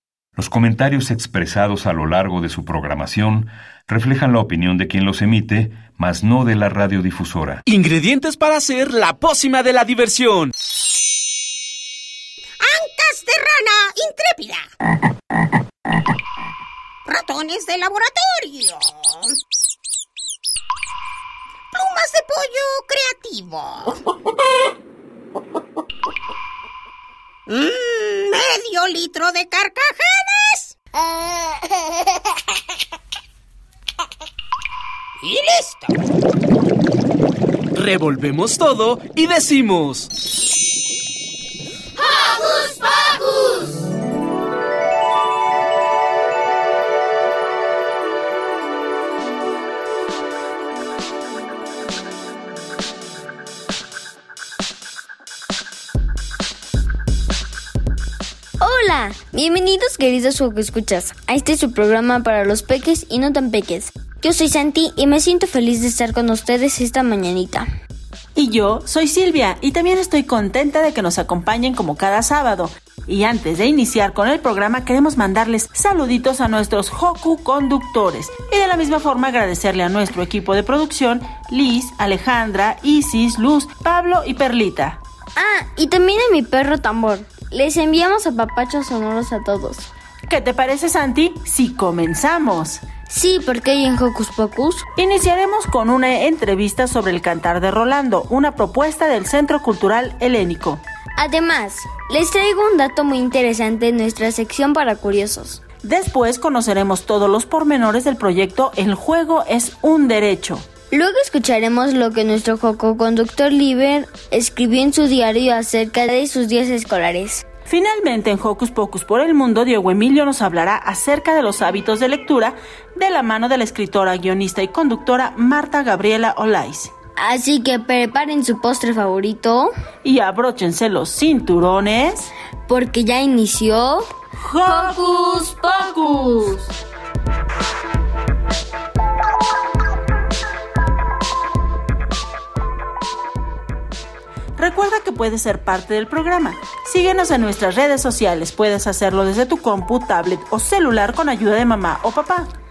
Los comentarios expresados a lo largo de su programación reflejan la opinión de quien los emite, mas no de la radiodifusora. Ingredientes para hacer la pócima de la diversión. Ancas de rana intrépida. Ratones de laboratorio. Plumas de pollo creativo. Mm, medio litro de carcajadas. Y listo. Revolvemos todo y decimos... ¡Hocus Hola, bienvenidos queridos que escuchas a este es su programa para los peques y no tan peques. Yo soy Santi y me siento feliz de estar con ustedes esta mañanita. Y yo soy Silvia y también estoy contenta de que nos acompañen como cada sábado. Y antes de iniciar con el programa queremos mandarles saluditos a nuestros Hoku conductores y de la misma forma agradecerle a nuestro equipo de producción, Liz, Alejandra, Isis, Luz, Pablo y Perlita. Ah, y también a mi perro tambor. Les enviamos a papachos sonoros a todos. ¿Qué te parece, Santi? Si comenzamos. Sí, porque hay en Hocus Pocus. Iniciaremos con una entrevista sobre el cantar de Rolando, una propuesta del Centro Cultural Helénico. Además, les traigo un dato muy interesante en nuestra sección para curiosos. Después conoceremos todos los pormenores del proyecto El juego es un derecho. Luego escucharemos lo que nuestro Joco conductor Liber escribió en su diario acerca de sus días escolares. Finalmente, en Hocus Pocus por el Mundo, Diego Emilio nos hablará acerca de los hábitos de lectura de la mano de la escritora, guionista y conductora Marta Gabriela Olais. Así que preparen su postre favorito y abróchense los cinturones porque ya inició Hocus Pocus. Recuerda que puedes ser parte del programa. Síguenos en nuestras redes sociales. Puedes hacerlo desde tu compu, tablet o celular con ayuda de mamá o papá.